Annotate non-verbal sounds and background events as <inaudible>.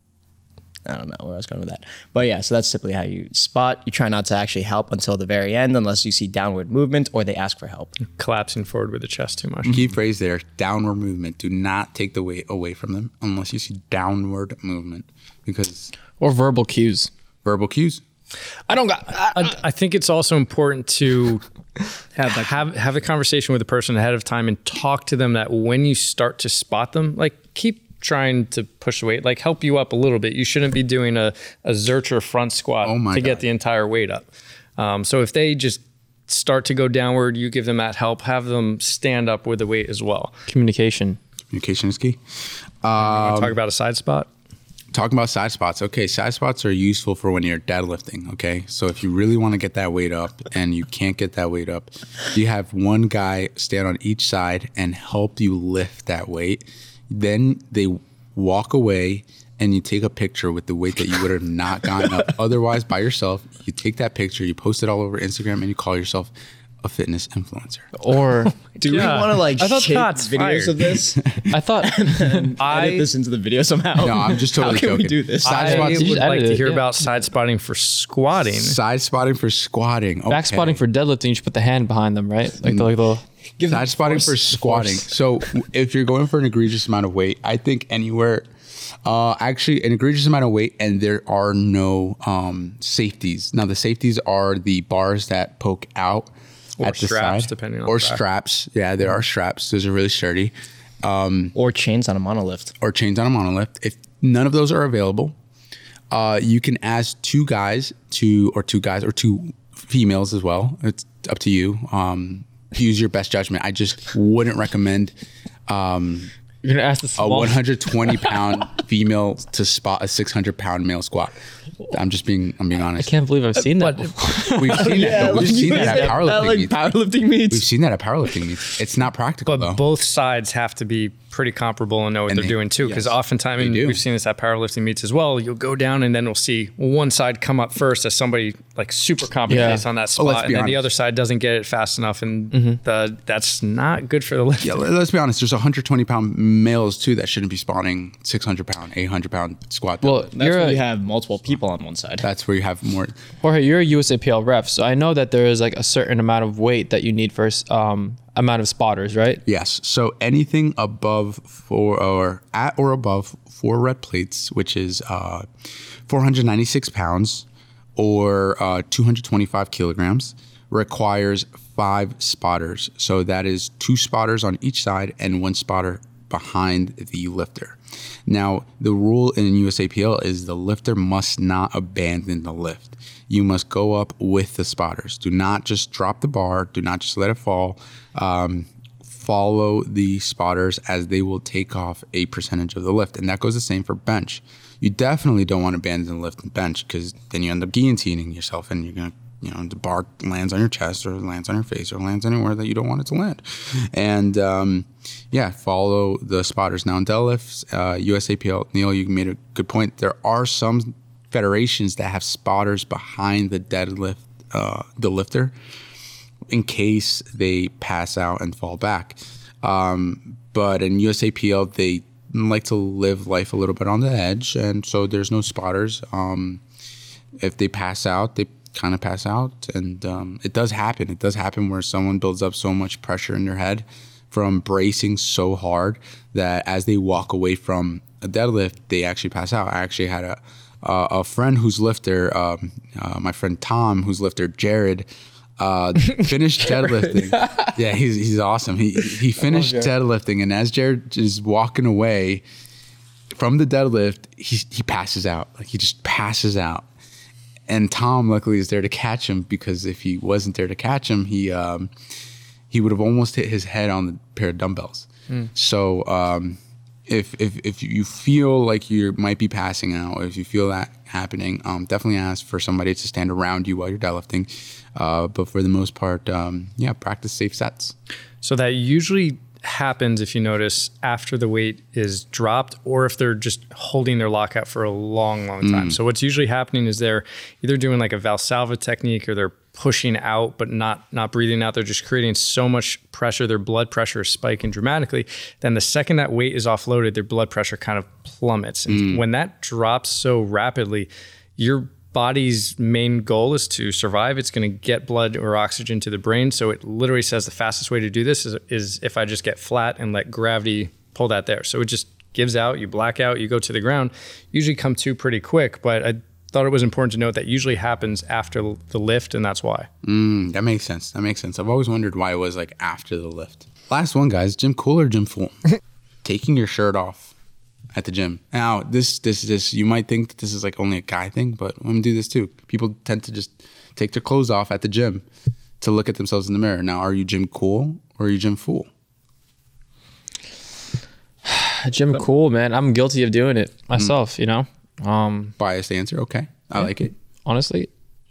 I don't know where I was going with that, but yeah. So that's typically how you spot. You try not to actually help until the very end, unless you see downward movement or they ask for help. Collapsing forward with the chest too much. Key phrase there: downward movement. Do not take the weight away from them unless you see downward movement, because Or verbal cues. verbal cues. I don't got. I, I think it's also important to <laughs> have have have a conversation with the person ahead of time and talk to them that when you start to spot them, like keep trying to push the weight, like help you up a little bit. You shouldn't be doing a, a Zercher front squat Oh my to get the entire weight up. Um, so if they just start to go downward, you give them that help, have them stand up with the weight as well. Communication. Communication is key. Wanna talk about a side spot. Talking about side spots. Okay, side spots are useful for when you're deadlifting. Okay, so if you really want to get that weight up and you can't get that weight up, you have one guy stand on each side and help you lift that weight. Then they walk away and you take a picture with the weight that you would have not gotten up <laughs> otherwise by yourself. You take that picture, you post it all over Instagram, and you call yourself a fitness influencer. Or <laughs> Do Yeah. we want to like I thought shape shots videos fired. of this? <laughs> I thought. <laughs> I edit this into the video somehow. No, I'm just totally How can joking. we do this? Side I spots. Would like edit to hear yeah. about side spotting for squatting. Side spotting for squatting. Back spotting for deadlifting, you should put the hand behind them, right? Like the like the. Side spotting for squatting. So if you're going for an egregious amount of weight, I think anywhere, uh, actually an egregious amount of weight, and there are no um, safeties. Now the safeties are the bars that poke out Or at the straps, side, depending on or the straps. Yeah, there are straps. Those are really sturdy. or chains on a monolift. or chains on a monolift. If none of those are available, uh, you can ask two guys to, or two guys, or two females as well. It's up to you. Um, use your best judgment. I just wouldn't recommend um, You're gonna ask the a 120 <laughs> pound female to spot a 600 pound male squat. I'm just being, I'm being honest. I can't believe I've seen that. But- <laughs> We've seen that. though. We've seen that at powerlifting like meets. powerlifting meets. We've seen that at powerlifting meets. It's not practical But though. both sides have to be pretty comparable and know what And they're they- doing too. Because yes, oftentimes, do. we've seen this at powerlifting meets as well, you'll go down and then we'll see one side come up first as somebody like super compensates Yeah. on that Oh, spot, be and then the other side doesn't get it fast enough, and the that's not good for the lift. Yeah, let- let's be honest. There's 120 pound males too that shouldn't be spawning 600 pound, 800 pound squat. Well, deadlift. That's you're when a, you have multiple people on one side. that's where you have more. Jorge, you're a USAPL ref, so I know that there is like a certain amount of weight that you need for um amount of spotters, right? Yes. So anything above four or at or above four red plates, which is uh, 496 pounds or uh, 225 kilograms, requires five spotters. So that is two spotters on each side and one spotter behind the lifter. Now, the rule in USAPL is the lifter must not abandon the lift. You must go up with the spotters. Do not just drop the bar. Do not just let it fall. Um, follow the spotters as they will take off a percentage of the lift. And that goes the same for bench. You definitely don't want to abandon the lift and bench because then you end up guillotining yourself and you're going to, you know, the bar lands on your chest or lands on your face or lands anywhere that you don't want it to land. And um, yeah, follow the spotters. Now in deadlifts, uh, USAPL, Neil, you made a good point. There are some federations that have spotters behind the deadlift, uh, the lifter in case they pass out and fall back. Um, but in USAPL, they like to live life a little bit on the edge, and so there's no spotters. Um, if they pass out, they kind of pass out, and um, it does happen. It does happen where someone builds up so much pressure in their head from bracing so hard that as they walk away from a deadlift, they actually pass out. I actually had a uh, a friend who's lifter, um, uh, my friend Tom, who's lifter, Jared, uh, <laughs> finished deadlifting. <laughs> yeah, he's he's awesome. He he finished deadlifting, and as Jared is walking away from the deadlift, he he passes out. Like he just passes out. And Tom, luckily, is there to catch him because if he wasn't there to catch him, he um, he would have almost hit his head on the pair of dumbbells. So um, if if if you feel like you might be passing out, or if you feel that happening, um, definitely ask for somebody to stand around you while you're deadlifting. Uh, but for the most part, um, yeah, practice safe sets. So that usually happens if you notice after the weight is dropped or if they're just holding their lockout for a long, long time. So what's usually happening is they're either doing like a Valsalva technique or they're pushing out but not not breathing out. They're just creating so much pressure, their blood pressure is spiking dramatically. Then the second that weight is offloaded, their blood pressure kind of plummets. And mm. when that drops so rapidly, your body's main goal is to survive. It's going to get blood or oxygen to the brain. So it literally says the fastest way to do this is, is if I just get flat and let gravity pull that there. So it just gives out, you black out, you go to the ground. Usually come to pretty quick, but I thought it was important to note that usually happens after the lift, and that's why. Mm, that makes sense. That makes sense. I've always wondered why it was like after the lift. Last one, guys. Gym cool or Gym Fool? <laughs> Taking your shirt off at the gym. Now, this, this, this. You might think that this is like only a guy thing, but women do this too. People tend to just take their clothes off at the gym to look at themselves in the mirror. Now, are you Gym cool or are you Gym fool? Gym, cool man. I'm guilty of doing it myself. You know, um, Biased answer. Okay, I like it. honestly,